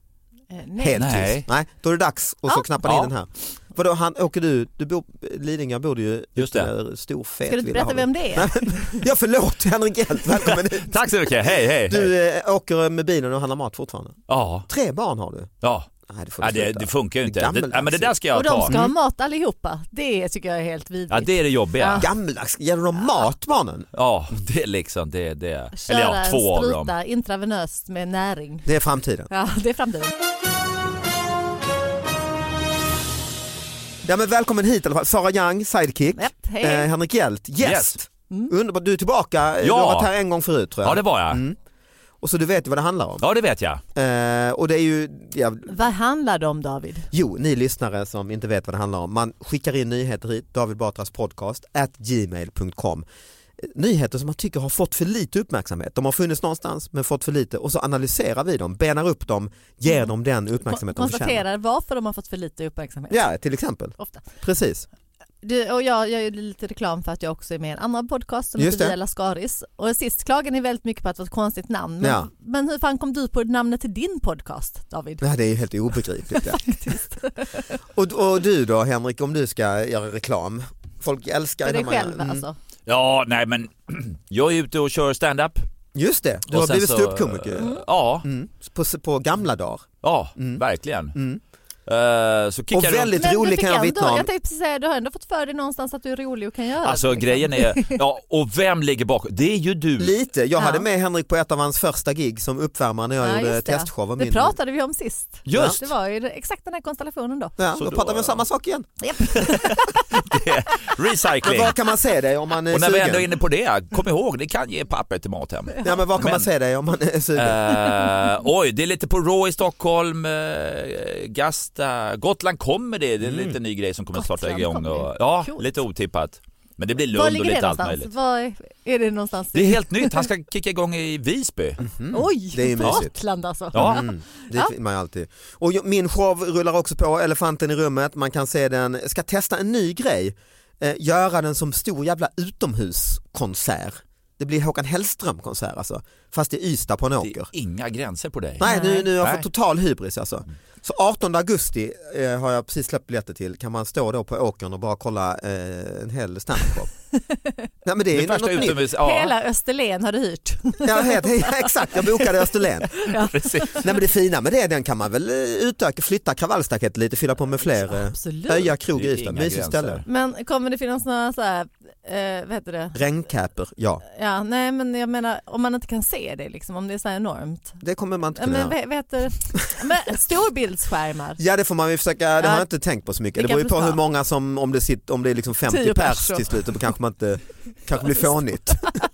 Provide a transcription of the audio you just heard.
Eh, nej. Helt Nej. tyst. Nej, då är det dags och så Ja. knappar ni in Ja. den här. Vadå, han, åker du, du bor, Lidingö bor du ju Just det. eh, stor fet Ska du inte villa har berätta vem det är? Nej, Ja förlåt Henrik Hjelt, välkommen hit. Tack så mycket, hej hej! hej. Du eh, åker med bilen och handlar mat fortfarande. Ja, Tre barn har du. ja. Nej det får du ja det, sluta. det funkar ju Det är inte. Det, gammaldags ja, men det där ska Och jag ta. de ska Mm. ha mat allihopa. Det tycker jag är helt vidrigt. Ja, det är det jobbiga. Gammaldags, ger de mat barnen? Ja, det är liksom det. det. Köra Eller ja, två en av spruta dem. intravenöst med näring. Det är framtiden. Ja, det är framtiden. Ja men välkommen hit i alla fall, Sara Young, sidekick. Japp, hej. Mm. Eh, Henrik Hjelt, gäst. Yes. Underbart, du är tillbaka, du har varit här en gång förut tror jag. Ja, det var jag. Mm. Och så du vet ju vad det handlar om. Ja, det vet jag. Eh, och det är ju, ja, Vad handlar det om David? Jo, ni lyssnare som inte vet vad det handlar om, man skickar in nyheter hit, David Batras podcast, at gmail.com. Eh, Nyheter som man tycker har fått för lite uppmärksamhet. De har funnits någonstans men fått för lite och så analyserar vi dem, benar upp dem, ger dem den uppmärksamhet de förtjänar. Mm. Konstaterar varför de har fått för lite uppmärksamhet. Ja, till exempel. Ofta. Precis. Du, och jag gör ju lite reklam för att jag också är med i en annan podcast som Just heter det. Via Lascaris. Och sist klagade ni väldigt mycket på att det var ett konstigt namn. Men, Ja. men hur fan kom du på namnet till din podcast David? Ja, det är ju helt obegripligt. Ja. och, och du då Henrik, om du ska göra reklam? Folk älskar För dig när man- själv Mm. alltså. Ja, nej men jag är ute och kör stand-up. Just det, du Och har sen blivit så- Mm. eh, ståuppkomiker ju. Ja, mm. på, på gamla dagar. ja, verkligen. Eh, så kickar Och jag runt. väldigt rolig du kan fick jag ändå- vittna om. Jag tänkte precis säga, du har ändå fått för dig någonstans att du är rolig och kan göra Alltså det, liksom. grejen är, ja och vem ligger bakom? Det är ju du. Lite, jag Ja. hade med Henrik på ett av hans första gig som uppvärmare när jag Ja, gjorde just det. testshow av Det min... pratade vi om sist. Just. Det var ju exakt den här konstellationen då. Ja, Så då då- pratar vi om samma sak igen. Men Recycling. var kan man se dig om man är Och när vi sugen? ändå är inne på det, kom ihåg det kan ge papper till mat hem. Ja, men var kan man Men- se dig om man är sugen? Eh, oj, det är lite på Raw i Stockholm, eh, Gasta, Gotland kommer det. Det är Mm. lite ny grej som kommer att starta Gotland igång. Och, kommer. ja, Coolt. lite otippat. Men det blir Var Lund och ligger det lite allt möjligt. någonstans? Var är- är det någonstans? Det är helt nytt, han ska kicka igång i Visby. Oj, det är ju mysigt. Gotland alltså. Ja. Mhm. Mm, dit vill man ju alltid. Och jag- min show rullar också på, Elefanten i rummet, man kan se den, ska testa en ny grej, eh, göra den som stor jävla utomhuskonsert. Det blir Håkan Hellström-konsert alltså, fast i Ystad på en Det är åker. inga gränser på dig. Nej, nu, nu har jag Nej. fått total hybris alltså. Så 18 augusti eh, har jag precis släppt biljetter till, kan man stå då på åkern och bara kolla eh, en hel standup-show? Nej men det är Det första något nytt. utomhus, ja, Hela Österlen har du hyrt. Ja, helt- exakt, jag bokade Österlen. precis. Nej men det fina med det, den kan man väl eh, utöka, flytta kravallstaketet lite, fylla på med fler. eh, Absolut. Öja krog Det i är Ystad, inga mysigt gränser. ställe. Men kommer det finnas några så här, eh, vad heter det? Regnkäper, ja. Ja, nej men jag menar om man inte kan se det liksom, om det är så här enormt. Det kommer man inte Ja, kunna men göra. vad vad heter det? Men, storbildsskärmar. Ja det får man ju försöka, det Ja. har jag inte tänkt på så mycket. Det Det beror ju kanske på ska. hur många som, om det, sitter, om det är liksom 50 Tio pers pers till slut, då kanske man inte, kanske blir fånigt.